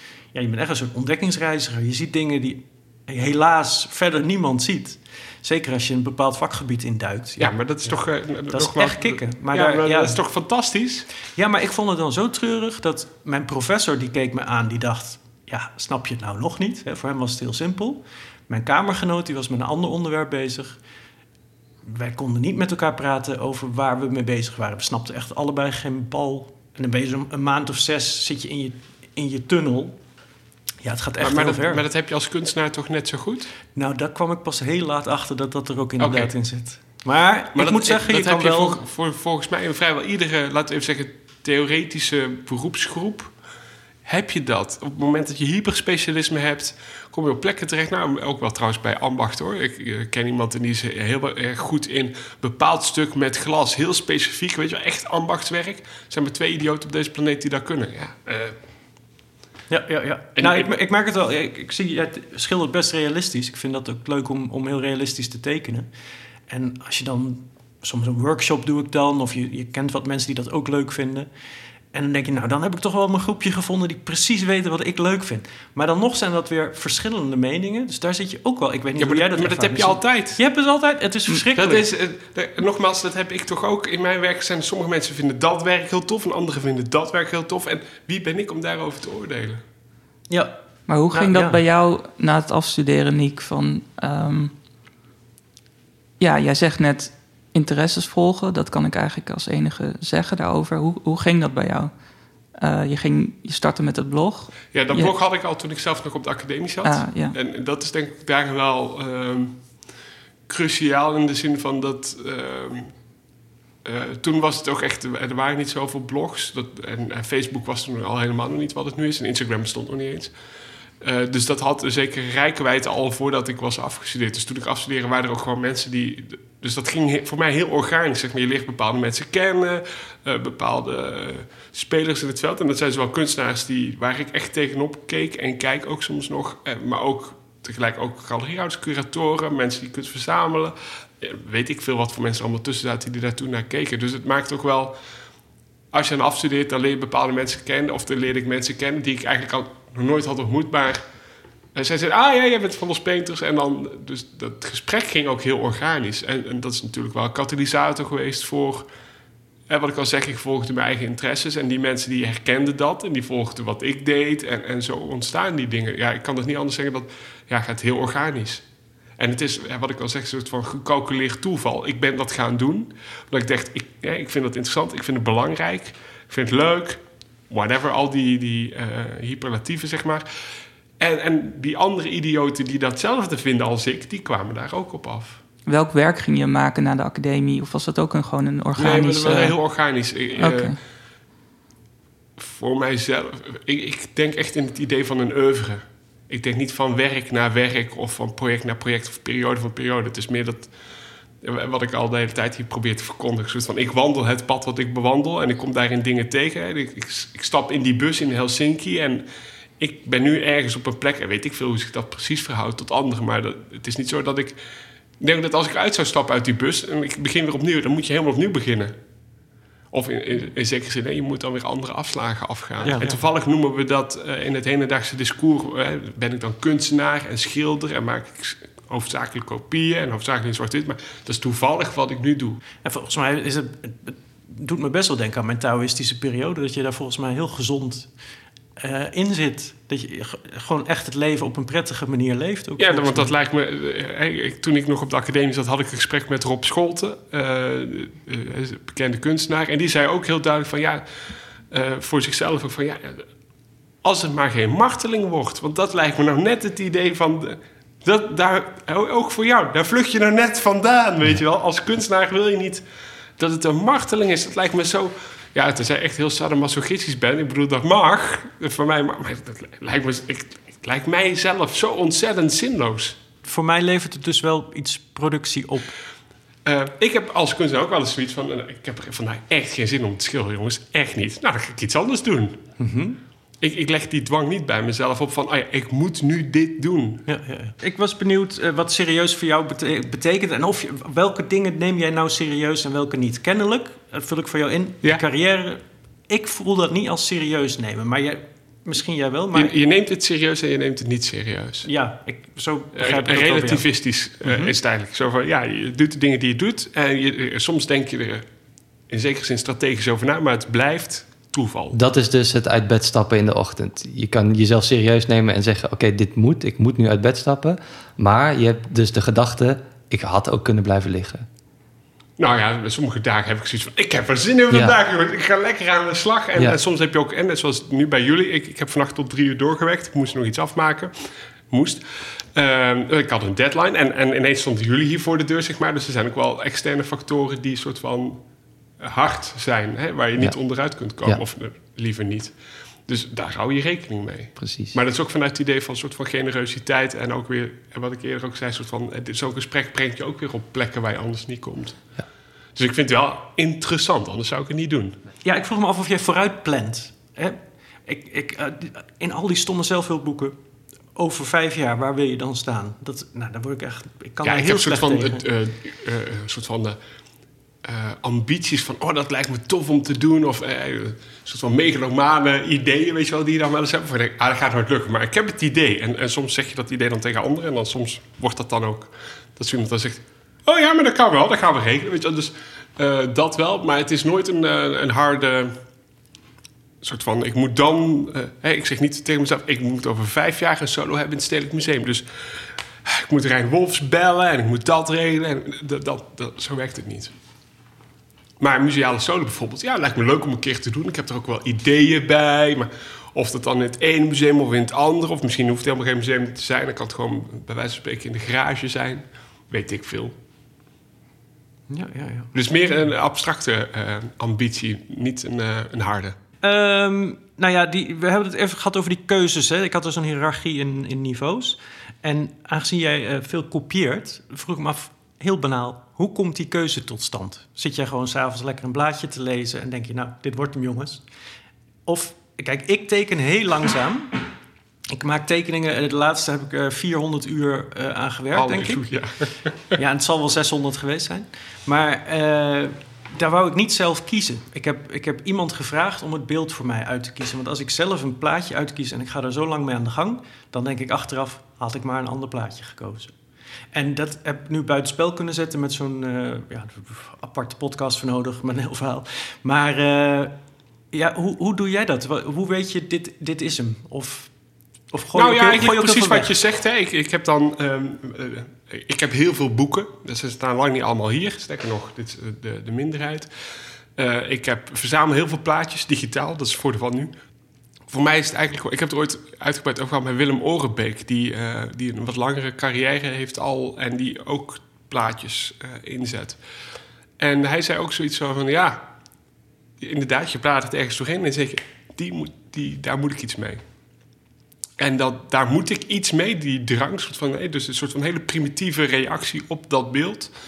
Ja, je bent echt een soort ontdekkingsreiziger. Je ziet dingen die helaas verder niemand ziet. Zeker als je een bepaald vakgebied induikt. Ja, maar dat is toch... eh, Dat is echt kicken. Maar ja, daar- maar ja. dat is toch fantastisch? Ja, maar ik vond het dan zo treurig dat mijn professor die keek me aan, die dacht: ja, snap je het nou nog niet? Voor hem was het heel simpel. Mijn kamergenoot die was met een ander onderwerp bezig. Wij konden niet met elkaar praten over waar we mee bezig waren. We snapten echt allebei geen bal. En dan ben je zo'n een maand of zes zit je in je, in je tunnel. Ja, het gaat echt Maar, maar, heel dat, ver. maar dat heb je als kunstenaar toch net zo goed? Nou, daar kwam ik pas heel laat achter dat dat er ook inderdaad in zit. Maar, Maar ik dat, moet zeggen, dat je heb kan je wel... voor, voor, volgens mij in vrijwel iedere, laten we even zeggen, theoretische beroepsgroep. Heb je dat? Op het moment dat je hyperspecialisme hebt, kom je op plekken terecht. Nou, ook wel trouwens bij ambacht hoor. Ik eh, ken iemand en die is heel erg goed in bepaald stuk met glas. Heel specifiek, weet je wel, echt ambachtswerk. Er zijn maar twee idioten op deze planeet die dat kunnen. Ja, eh, Ja, ja, ja. En nou, ik- ik, merk het wel. Ik, ik zie het schildert best realistisch. Ik vind dat ook leuk om, om heel realistisch te tekenen. En als je dan soms een workshop doe ik dan, of je, je kent wat mensen die dat ook leuk vinden. En dan denk je, nou, dan heb ik toch wel mijn groepje gevonden die precies weten wat ik leuk vind. Maar dan nog zijn dat weer verschillende meningen. Dus daar zit je ook wel. Ik weet niet ja maar hoe jij dat, maar dat heb je altijd. Je hebt het altijd. Het is verschrikkelijk. Dat is, eh, de- nogmaals, dat heb ik toch ook in mijn werk. Zijn sommige mensen vinden dat werk heel tof en anderen vinden dat werk heel tof. En wie ben ik om daarover te oordelen? Ja. maar hoe Nou, ging dat ja. bij jou na het afstuderen, Niek? Van, ehm, ja, jij zegt net interesses volgen. Dat kan ik eigenlijk als enige zeggen daarover. Hoe, hoe ging dat bij jou? Eh, je, ging, je startte met het blog. Ja, dat blog had ik al toen ik zelf nog op de academie zat. Ah, ja. En dat is denk ik daar wel ehm, cruciaal in de zin van dat... ehm, eh, toen was het ook echt... Er waren niet zoveel blogs. Dat, en, en Facebook was toen al helemaal nog niet wat het nu is. En Instagram bestond nog niet eens. Eh, dus dat had een zekere rijkwijde al voordat ik was afgestudeerd. Dus toen ik afstudeerde waren er ook gewoon mensen die... Dus dat ging voor mij heel organisch. Zeg maar. Je leert bepaalde mensen kennen, eh, bepaalde eh, spelers in het veld. En dat zijn zowel kunstenaars die, waar ik echt tegenop keek en kijk ook soms nog. Maar ook tegelijk ook galeriehouders, curatoren, mensen die je kunt verzamelen. Weet ik veel wat voor mensen allemaal tussen zaten die daar toen naar keken. Dus het maakt ook wel... Als je dan afstudeert, dan leer je bepaalde mensen kennen. Of dan leerde ik mensen kennen die ik eigenlijk al nog nooit had ontmoet. Maar en zij zei, ah ja, jij bent van Los Painters. En dan, dus dat gesprek ging ook heel organisch. En, en dat is natuurlijk wel een katalysator geweest voor... En wat ik al zeg, ik volgde mijn eigen interesses. En die mensen die herkenden dat. En die volgden wat ik deed. En, en zo ontstaan die dingen. Ja, ik kan het niet anders zeggen dan... Ja, gaat heel organisch. En het is, wat ik al zeg, een soort van gecalculeerd toeval. Ik ben dat gaan doen. Omdat ik dacht, ik, ja, ik vind dat interessant. Ik vind het belangrijk. Ik vind het leuk. Whatever, al die, die eh hyperlatieven, zeg maar. En, en die andere idioten die datzelfde vinden als ik... die kwamen daar ook op af. Welk werk ging je maken na de academie? Of was dat ook een, gewoon een Nee, organisch... dat was eh, heel organisch. Eh, voor mijzelf... Ik, ik denk echt in het idee van een oeuvre. Ik denk niet van werk naar werk... of van project naar project of periode voor periode. Het is meer dat... Wat ik al de hele tijd hier probeer te verkondigen. Van, ik wandel het pad wat ik bewandel... en ik kom daarin dingen tegen. Ik, ik, ik stap in die bus in Helsinki... en ik ben nu ergens op een plek... en weet ik veel hoe zich dat precies verhoudt tot anderen... maar dat, het is niet zo dat ik... Ik denk dat als ik uit zou stappen uit die bus... en ik begin weer opnieuw... dan moet je helemaal opnieuw beginnen. Of in, in, in zekere zin, nee, je moet dan weer andere afslagen afgaan. Ja, en ja. toevallig noemen we dat eh, in het hedendaagse discours... eh, ben ik dan kunstenaar en schilder... en maak ik hoofdzakelijk kopieën en hoofdzakelijk in zwart-wit. Maar dat is toevallig wat ik nu doe. En volgens mij is het, het doet me best wel denken aan mijn Taoïstische periode. Dat je daar volgens mij heel gezond eh, in zit. Dat je gewoon echt het leven op een prettige manier leeft. Ook Ja, want dat lijkt me... eh, ik- toen ik nog op de academie zat, had ik een gesprek met Rob Scholten. eh, eh, bekende kunstenaar. En die zei ook heel duidelijk van ja... eh, voor zichzelf ook van ja... Als het maar geen marteling wordt. Want dat lijkt me nou net het idee van... dat, daar, ook voor jou, daar vlucht je nou net vandaan, weet je wel. Als kunstenaar wil je niet dat het een marteling is. Dat lijkt me zo... Ja, het is echt heel sadomasochistisch ben. Ik bedoel, dat mag. Voor mij, maar, maar dat lijkt, me, ik, het lijkt mij zelf zo ontzettend zinloos. Voor mij levert het dus wel iets productie op. Eh, ik heb als kunstenaar ook wel eens zoiets van... eh, ik heb vandaag echt geen zin om te schilderen, jongens. Echt niet. Nou, dan ga ik iets anders doen. Ik, ik leg die dwang niet bij mezelf op van... Oh ja, ik moet nu dit doen. Ja, ja. ja. Ik was benieuwd eh, wat serieus voor jou bete- betekent. En of je, welke dingen neem jij nou serieus en welke niet. Kennelijk, dat vul ik voor jou in, Ja. je carrière... Ik voel dat niet als serieus nemen. Maar jij, misschien jij wel, maar... Je, je neemt het serieus en je neemt het niet serieus. Ja, ik, zo Eh, begrijp ik relativistisch eh, is het eigenlijk. Zo van, ja, je doet de dingen die je doet. En je, soms denk je er in zekere zin strategisch over na. Maar het blijft toeval. Dat is dus het uit bed stappen in de ochtend. Je kan jezelf serieus nemen en zeggen: Oké, dit moet, ik moet nu uit bed stappen. Maar je hebt dus de gedachte: Ik had ook kunnen blijven liggen. Nou ja, sommige dagen heb ik zoiets van... Ik heb er zin in Ja. vandaag. jongens. Ik ga lekker aan de slag. En, Ja. en soms heb je ook... En net zoals nu bij jullie. Ik, ik heb vannacht tot drie uur doorgewerkt. Ik moest nog iets afmaken. Moest. Ehm, ik had een deadline. En, en ineens stonden jullie hier voor de deur, zeg maar. Dus er zijn ook wel externe factoren die soort van hard zijn. Hè, waar je niet Ja. onderuit kunt komen. Ja. Of eh, liever niet. Dus daar hou je rekening mee. Precies. Maar dat is ook vanuit het idee van een soort van generositeit. En ook weer, en wat ik eerder ook zei, soort van, eh, zo'n gesprek brengt je ook weer op plekken waar je anders niet komt. Ja. Dus ik vind het wel interessant, anders zou ik het niet doen. Ja, ik vroeg me af of jij vooruit plant. Hè? Ik, ik, eh, in al die stomme zelfhulpboeken... over vijf jaar, waar wil je dan staan? Dat, nou, daar word ik echt... Ik kan ja, daar ik heel heb een soort slecht van, tegen. eh, eh, eh, een soort van eh, ambities van, oh, dat lijkt me tof om te doen. Of eh, een soort van megalomane ideeën, weet je wel, die je dan wel eens hebt. Je denkt, ah, dat gaat nooit lukken. Maar ik heb het idee. En, en soms zeg je dat idee dan tegen anderen. En dan soms wordt dat dan ook, dat iemand dan zegt, oh ja, maar dat kan wel, dat gaan we regelen. Weet je. Dus eh, dat wel, maar het is nooit een, een harde soort van, ik moet dan... ik zeg niet tegen mezelf, ik moet over vijf jaar een solo hebben in het Stedelijk Museum. Dus ik moet Rijn Wolfs bellen en ik moet dat regelen. En dat, dat- zo werkt het niet. Maar museale solo bijvoorbeeld, ja, lijkt me leuk om een keer te doen. Ik heb er ook wel ideeën bij, maar of dat dan in het ene museum of in het andere... of misschien hoeft het helemaal geen museum te zijn... dan kan het gewoon bij wijze van spreken in de garage zijn. Weet ik veel. Ja, ja, ja. Dus meer een abstracte eh, ambitie, niet een, eh, een harde. Ehm, nou ja, die, we hebben het even gehad over die keuzes. Hè. Ik had dus een hiërarchie in, in niveaus. En aangezien jij eh, veel kopieert, vroeg ik me af, heel banaal, hoe komt die keuze tot stand? Zit jij gewoon s'avonds lekker een blaadje te lezen en denk je, nou, dit wordt hem, jongens? Of, kijk, ik teken heel langzaam. Ik maak tekeningen, eh, de laatste heb ik er 400 uur uh, aan gewerkt, denk ik. Ja. ja, en het zal wel 600 geweest zijn. Maar uh, daar wou ik niet zelf kiezen. Ik heb, ik heb iemand gevraagd om het beeld voor mij uit te kiezen. Want als ik zelf een plaatje uitkies en ik ga er zo lang mee aan de gang, dan denk ik achteraf, had ik maar een ander plaatje gekozen. En dat heb ik nu buitenspel kunnen zetten met zo'n uh, ja, aparte podcast voor nodig, met een heel verhaal. Maar uh, ja, hoe, hoe doe jij dat? Hoe weet je, dit, dit is hem? Of, of gooi nou ja, gooi precies wat je zegt. Hè. Ik, ik heb dan... Um, uh, ik heb heel veel boeken. Dus ze staan lang niet allemaal hier. Sterker nog, dit is de, de minderheid. Uh, ik heb, verzamel heel veel plaatjes, digitaal. Dat is het voordeel van nu. Voor mij is het eigenlijk... Ik heb er ooit uitgebreid over gehad met Willem Orenbeek... Die, uh, die een wat langere carrière heeft al... en die ook plaatjes uh, inzet. En hij zei ook zoiets van... ja, inderdaad, je plaat het ergens doorheen... en zeg je, die moet, die, daar moet ik iets mee. En dat, daar moet ik iets mee, die drang, soort van, dus een soort van hele primitieve reactie op dat beeld.